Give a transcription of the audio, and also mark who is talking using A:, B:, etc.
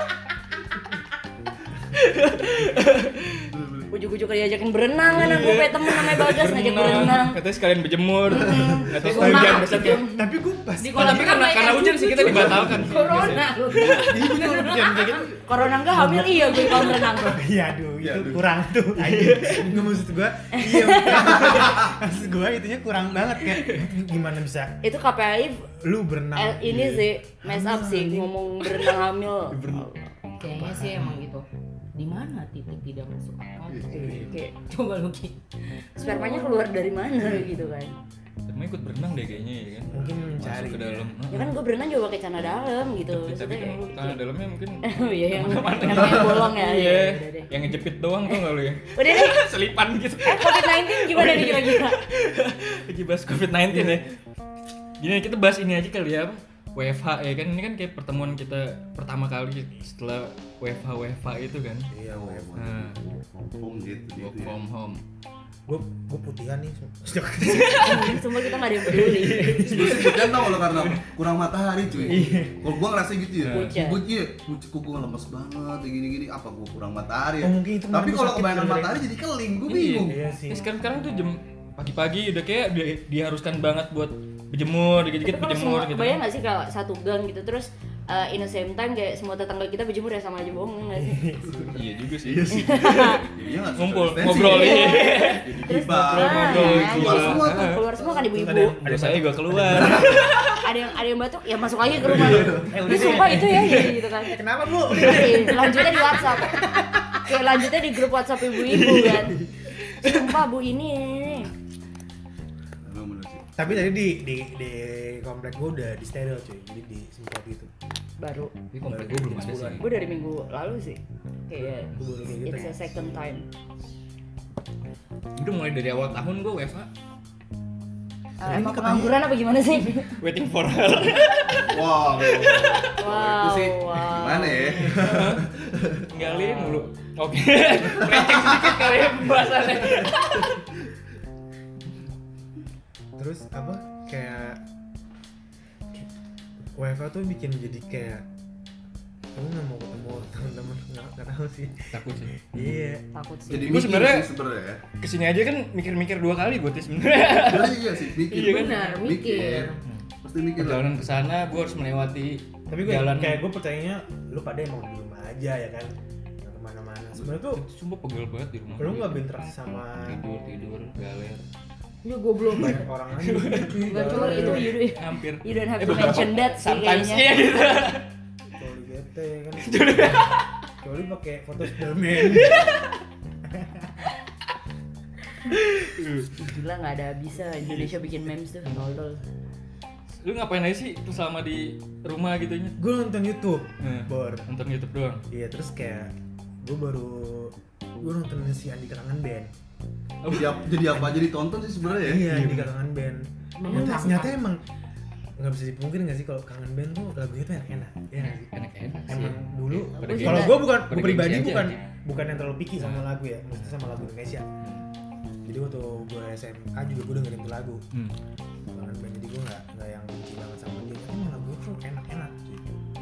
A: Ujung-ujung diajakin berenang kan gue punya temen namanya Bagas ngajak berenang.
B: Katanya sekalian berjemur. Katanya
A: Gua
B: hujan
A: maaf,
B: besar ya.
A: gitu.
C: Tapi gue pas
D: Di kolam
B: Tapi karena
D: ikan
B: karena
D: banyak
B: hujan sih kita dibatalkan.
A: Corona.
C: Jadi gue kalau pikiran kayak gitu
A: Nah, Corona enggak hamil iya gue kalau berenang tuh.
C: Iya aduh,
E: Iya,
C: itu
E: aduh.
C: kurang tuh anjing. Nggak maksud gua, iya Maksud gua itunya kurang banget kayak Gimana bisa
A: Itu KPI
C: lu berenang
A: Eh, ini sih mess up
C: Hamil,
A: sih
C: anjing.
A: ngomong Nah, iya. berenang hamil.
D: Kayaknya sih emang gitu. Di mana titik tidak masuk akal?
A: Iya, Kayak
D: Coba lu ki.
A: spermanya keluar dari mana gitu kan?
B: Emang ikut berenang deh kayaknya ya kan.
C: Mungkin mencari
B: Masuk ke dalam.
A: Ya kan gue berenang juga pakai celana dalam gitu.
B: Tapi- Tapi kan
A: Maksudnya
B: tanah dalamnya mungkin
A: kayak- Iya yang yang kayak bolong ya. Iya.
B: Iya,
A: udah deh.
B: yang ngejepit doang tuh nggak lu ya?
A: Udah deh.
B: Selipan gitu.
A: Eh COVID-19 gimana nih kira-kira?
B: Lagi bahas COVID-19 ya. Gini kita bahas ini aja kali ya. apa? WFH ya kan ini kan kayak pertemuan kita pertama kali setelah WFH WFH itu kan.
E: Iya, weh.
B: Nah,
E: Home gitu.
B: work
E: gitu ya.
B: from home.
C: Gue gue putihan nih
B: Iya.
A: Semua kita nggak ada yang peduli.
E: Sebenernya hujan tau lo karena kurang matahari cuy Kalau gua ngerasa gitu ya
A: Hujan.
E: Gua iya, gua kok gua lemes banget ya gini-gini Apa gua kurang matahari ya
C: Oh, mungkin itu
E: Tapi
C: kemarin
E: kalau
C: sakit
E: kebanyakan
C: gara-gara
E: matahari jadi keling, gua bingung
C: Iya sih
B: Eh, sekarang sekarang tuh jam pagi-pagi udah kayak di- diharuskan banget buat berjemur, dikit-dikit
A: Tapi kalau semua
B: berjemur gitu.
A: kebayang nggak sih kalau satu gang gitu terus eh, in the same time kayak semua tetangga kita berjemur ya sama aja bohong nggak sih?
B: Iya juga sih.
E: Iya sih Jadinya nggak
B: Ngumpul,
E: social
B: ngobrol
E: distancing.
B: iya.
E: Jadi
A: Terus
E: tiba
B: ngobrol,
A: nah,
B: gila.
A: keluar semua tuh, keluar semua kan
C: Terus
A: ibu-ibu.
C: ada
B: Udah
C: yang-
B: saya gua keluar.
A: ada yang ada yang batuk ya masuk lagi ke
C: Iya.
A: rumah
C: Eh,
A: terus sumpah itu ya ya gitu kan
C: Kenapa bu?
A: Iya, lanjutnya di WhatsApp kayak lanjutnya di grup WhatsApp ibu-ibu kan sumpah bu ini
E: Emang bener sih.
C: Tapi tadi di di di komplek gue udah di steril cuy, jadi di semprot gitu.
A: baru
B: Ini komplek gua belum ada sih.
A: gue dari minggu lalu sih kayak
C: Gue baru kayak gitu.
A: it's a second time
B: Udah mulai dari awal tahun gua WFH.
C: Nah,
A: Emang pengangguran apa gimana sih?
B: Waiting for her.
E: Wow. Itu
A: Wow,
E: sih
A: wow.
E: gimana ya?
B: Tinggalin mulu. Oke. Recek sedikit kali ya pembahasannya.
C: terus apa kayak WFA tuh bikin jadi kayak kamu nggak mau ketemu teman-teman nggak nggak tahu sih
B: Takut sih.
C: iya
A: Takut sih.
E: Jadi
B: Gua
E: mikir
B: sebenarnya-
E: sih sebenarnya.
B: Kesini aja kan mikir-mikir dua kali gue tis sebenarnya.
E: Sebenarnya iya sih mikir.
B: Iya kan?
D: Benar, mikir.
E: Pasti mikir lah.
B: Perjalanan ke sana gue harus melewati
C: tapi gue
B: jalan
C: kayak gue percayanya lu pada emang di rumah aja ya kan nggak kemana-mana sebenarnya tuh
B: Itu sumpah pegel banget di rumah.
C: lu nggak berinteraksi sama
B: tidur tidur galer.
A: Ini goblok.
C: banyak orang aja cuy
A: Gak cuma itu you, do-
B: Hampir.
A: you don't have
B: Eh,
A: to
B: bukan.
A: mention that sih
B: Sometimes
A: kayaknya.
B: iya gitu.
C: coli bete ya kan coli pakai foto Spiderman
E: iya.
A: Gila nggak ada bisa Indonesia bikin memes tuh tolol.
B: Lu ngapain aja sih tuh selama di rumah gitu nya?
C: gue nonton YouTube
B: Hmm.
C: bor
B: Nonton YouTube doang.
C: iya terus kayak gue baru gue nonton si Andi Karangan Band
E: Jadi, ap- jadi apa aja ditonton sih sebenarnya ya?
C: iya Andi Karangan Band
D: Emang
C: nyata,
D: kenapa?
C: nyata emang nggak bisa dipungkiri nggak sih kalau kangen band tuh lagunya tuh enak-enak ya nggak sih?
B: Enak-enak sih.
C: emang dulu
B: Pada
C: kalau
B: gengsi-
C: gue bukan
B: pada
C: gue
B: gengsi
C: pribadi
B: Iya. aja.
C: bukan bukan yang terlalu picky sama lagu ya maksudnya sama lagu Indonesia jadi waktu gue SMA juga gue dengerin tuh lagu
B: Hmm.
C: kangen band jadi gue nggak nggak yang benci banget sama dia tapi emang lagunya tuh enak-enak gitu